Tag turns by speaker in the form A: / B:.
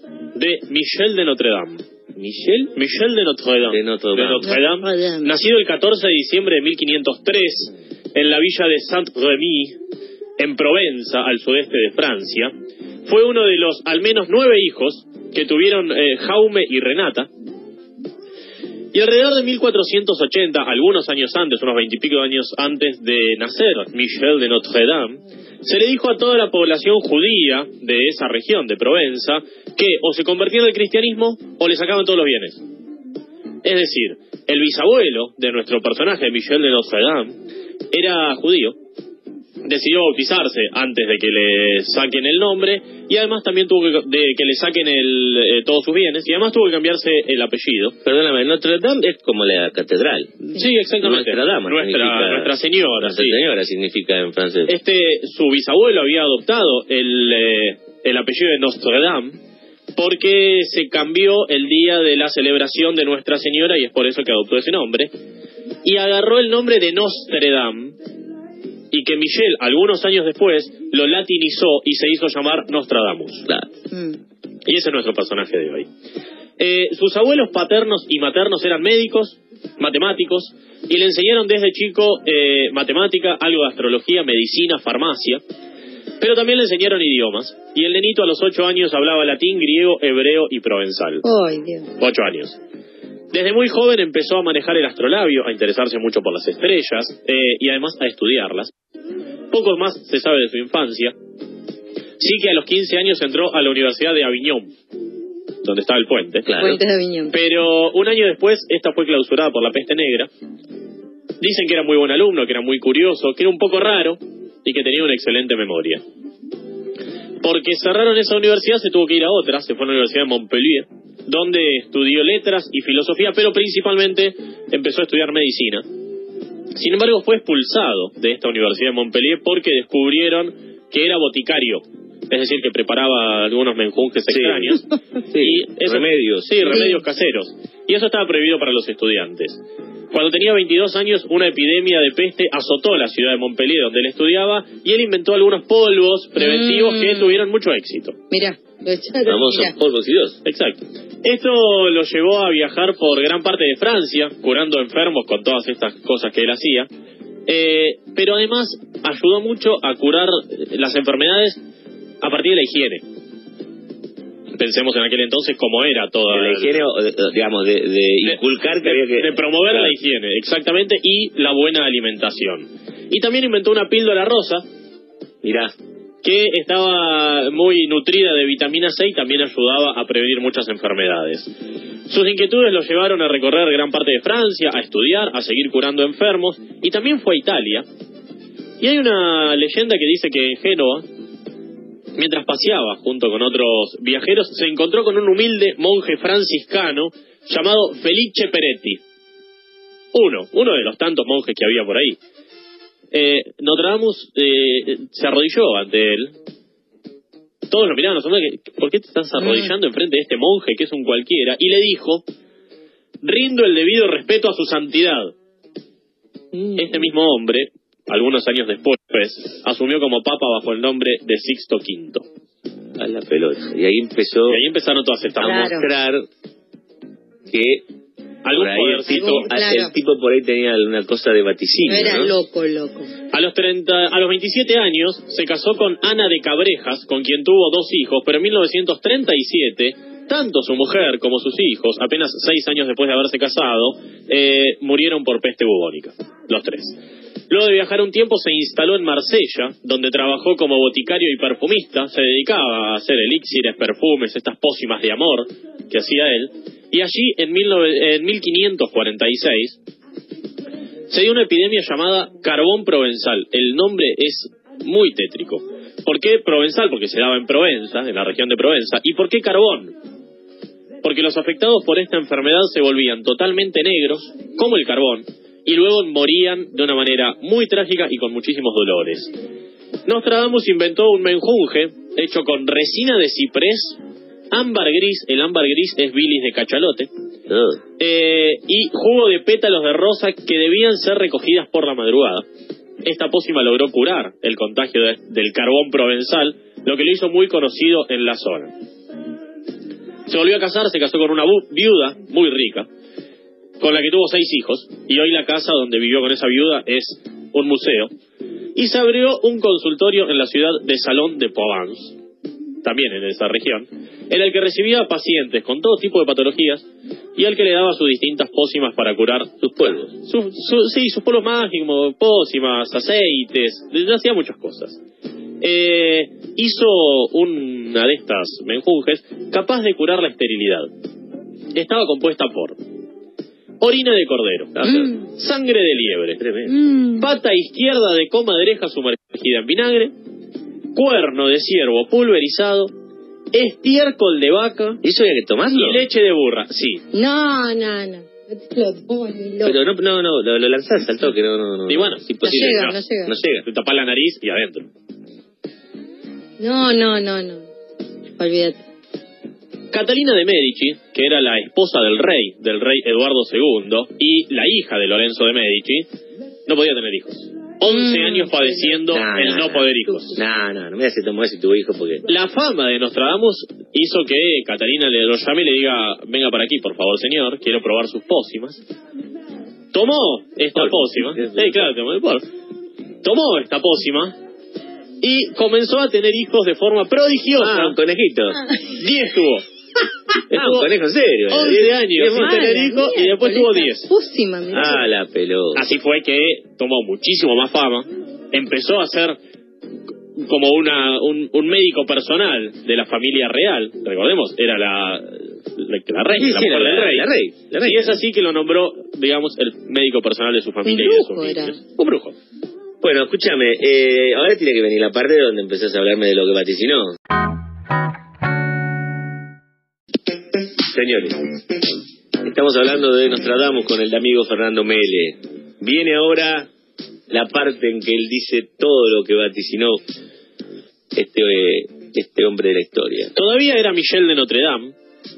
A: de Michel de Notre Dame.
B: ¿Michel?
A: Michel de Notre Dame.
B: De Notre Dame.
A: Notre Dame.
C: Notre Dame.
A: Nacido el 14 de diciembre de 1503 en la villa de Saint-Rémy, en Provenza, al sudeste de Francia. Fue uno de los al menos nueve hijos que tuvieron eh, Jaume y Renata. Y alrededor de 1480, algunos años antes, unos veintipico de años antes de nacer Michel de Notre Dame, se le dijo a toda la población judía de esa región de Provenza que o se convertían al cristianismo o le sacaban todos los bienes. Es decir, el bisabuelo de nuestro personaje, Michel de Notre Dame, era judío, decidió bautizarse antes de que le saquen el nombre y además también tuvo que, de que le saquen el, eh, todos sus bienes y además tuvo que cambiarse el apellido.
B: Perdóname, Notre Dame es como la catedral.
A: Sí, exactamente.
B: Nuestra dama.
A: Nuestra, señora.
B: Nuestra
A: sí.
B: señora significa en francés.
A: Este, su bisabuelo había adoptado el, eh, el apellido de Notre Dame porque se cambió el día de la celebración de Nuestra Señora y es por eso que adoptó ese nombre. Y agarró el nombre de Notre Dame y que Michel, algunos años después, lo latinizó y se hizo llamar Nostradamus.
B: Claro.
C: Mm.
A: Y ese es nuestro personaje de hoy. Eh, sus abuelos paternos y maternos eran médicos, matemáticos, y le enseñaron desde chico eh, matemática, algo de astrología, medicina, farmacia, pero también le enseñaron idiomas. Y el nenito a los ocho años hablaba latín, griego, hebreo y provenzal.
C: Ay, Dios.
A: Ocho años. Desde muy joven empezó a manejar el astrolabio, a interesarse mucho por las estrellas eh, y además a estudiarlas. Poco más se sabe de su infancia. Sí que a los 15 años entró a la Universidad de Aviñón, donde estaba el puente.
B: Claro.
C: Puentes de Aviñón.
A: Pero un año después, esta fue clausurada por la peste negra. Dicen que era muy buen alumno, que era muy curioso, que era un poco raro y que tenía una excelente memoria. Porque cerraron esa universidad, se tuvo que ir a otra, se fue a la Universidad de Montpellier, donde estudió letras y filosofía, pero principalmente empezó a estudiar medicina. Sin embargo, fue expulsado de esta Universidad de Montpellier porque descubrieron que era boticario, es decir, que preparaba algunos menjunjes
B: Sí.
A: extraños.
B: Sí,
A: Y eso-
B: remedios.
A: Sí, remedios caseros. Y eso estaba prohibido para los estudiantes. Cuando tenía 22 años, una epidemia de peste azotó la ciudad de Montpellier, donde él estudiaba, y él inventó algunos polvos preventivos
C: Mm.
A: que tuvieron mucho éxito.
C: Mirá, lo
B: polvos y dos.
A: Exacto. Esto lo llevó a viajar por gran parte de Francia, curando enfermos con todas estas cosas que él hacía. Eh, pero además ayudó mucho a curar eh, las enfermedades a partir de la higiene. Pensemos en aquel entonces cómo era toda
B: la higiene, o de- o, digamos, de, de inculcar que
A: de,
B: había que...
A: de promover
B: Claro.
A: la higiene, exactamente, y la buena alimentación. Y también inventó una píldora rosa
B: Mirá,
A: que estaba muy nutrida de vitamina C y también ayudaba a prevenir muchas enfermedades. Sus inquietudes lo llevaron a recorrer gran parte de Francia, a estudiar, a seguir curando enfermos, y también fue a Italia. Y hay una leyenda que dice que en Génova, mientras paseaba junto con otros viajeros, se encontró con un humilde monje franciscano llamado Felice Peretti. Uno, uno de los tantos monjes que había por ahí. Eh, Notre Dame eh, se arrodilló ante él. Todos lo miraban, que, ¿por qué te estás arrodillando enfrente de este monje que es un cualquiera? Y le dijo, rindo el debido respeto a su santidad. Este mismo hombre, algunos años después, asumió como papa bajo el nombre de Sixto V.
B: a la pelota. Y ahí empezó
A: Y ahí empezaron todas estas
B: a mostrar que
A: algún
B: por ahí el
A: podercito.
B: tipo,
C: Algún- claro.
B: el tipo por ahí tenía una cosa de vaticinio,
C: era
B: ¿no?
C: loco, loco.
A: A los 30, a los 27 años se casó con Ana de Cabrejas, con quien tuvo dos hijos, pero en 1937 tanto su mujer como sus hijos, apenas seis años después de haberse casado, eh, murieron por peste bubónica, los tres. Luego de viajar un tiempo se instaló en Marsella, donde trabajó como boticario y perfumista, se dedicaba a hacer elixires, perfumes, estas pócimas de amor que hacía él, y allí en, 19 en 1546 se dio una epidemia llamada carbón provenzal. El nombre es muy tétrico. ¿Por qué provenzal? Porque se daba en Provenza, en la región de Provenza. ¿Y por qué carbón? Porque los afectados por esta enfermedad se volvían totalmente negros, como el carbón, y luego morían de una manera muy trágica y con muchísimos dolores. Nostradamus inventó un menjunje hecho con resina de ciprés, ámbar gris, el ámbar gris es bilis de cachalote,
B: No.
A: eh, y jugo de pétalos de rosa que debían ser recogidas por la madrugada. Esta pócima logró curar el contagio de- del carbón provenzal, lo que lo hizo muy conocido en la zona. Se volvió a casar, se casó con una viuda muy rica, con la que tuvo seis hijos, y hoy la casa donde vivió con esa viuda es un museo. Y se abrió un consultorio en la ciudad de Salón de Provence, también en esa región, en el que recibía pacientes con todo tipo de patologías y al que le daba sus distintas pócimas para curar
B: Sus
A: su- sí, sus polvos mágicos, pócimas, aceites, hacía muchas cosas. Eh, hizo una de estas menjunjes capaz de curar la esterilidad. Estaba compuesta por orina de cordero,
C: Mm.
A: sangre de liebre.
C: Mm.
A: pata izquierda de comadreja sumergida en vinagre, cuerno de ciervo pulverizado, estiércol de vaca
B: ¿Y eso había que tomarlo?
A: y leche de burra. Sí,
C: No, no, no. No te lo pones, loco.
B: Pero no, no, no, lo, lo lanzás al toque, no, no, no.
A: Y bueno,
B: es imposible.
C: llega,
B: no,
C: no llega.
B: No llega.
A: te tapás la nariz y adentro.
C: No, no, no, no. Olvídate.
A: Catalina de Medici, que era la esposa del rey, del rey Eduardo II, y la hija de Lorenzo de Medici, no podía tener hijos. 11
C: Mm.
A: años padeciendo
B: No,
A: el
B: no,
A: poder hijos.
B: No, no, no me hace tomar ese tu hijo porque...
A: La fama de Nostradamus hizo que Catalina le lo llame y le diga, venga para aquí, por favor, señor, quiero probar sus pócimas. Tomó esta
B: Polvo.
A: pócima, sí, claro, tomó el polvo. Tomó esta pócima y comenzó a tener hijos de forma prodigiosa.
B: Ah, un conejito.
A: 10 tuvo.
B: Ah, un conejo en serio.
A: 11 años sin
C: Mala
A: tener hijos y después tuvo
C: esa
A: 10.
C: Púsima, mirá.
B: Ah, la pelota.
A: Así fue que tomó muchísimo más fama, empezó a ser como una, un, un médico personal de la familia real, recordemos, era la, la, la reina,
B: Sí,
A: la mujer
B: la-
A: del rey.
B: la rey, la rey.
A: Y es así que lo nombró, digamos, el médico personal de su familia y de sus
C: brujo era.
A: Un brujo.
B: Bueno, escúchame, eh, ahora tiene que venir la parte donde empezás a hablarme de lo que vaticinó. Señores, estamos hablando de Nostradamus con el amigo Fernando Mele. Viene ahora la parte en que él dice todo lo que vaticinó este, eh, este hombre de la historia.
A: Todavía era Michel de Notre Dame.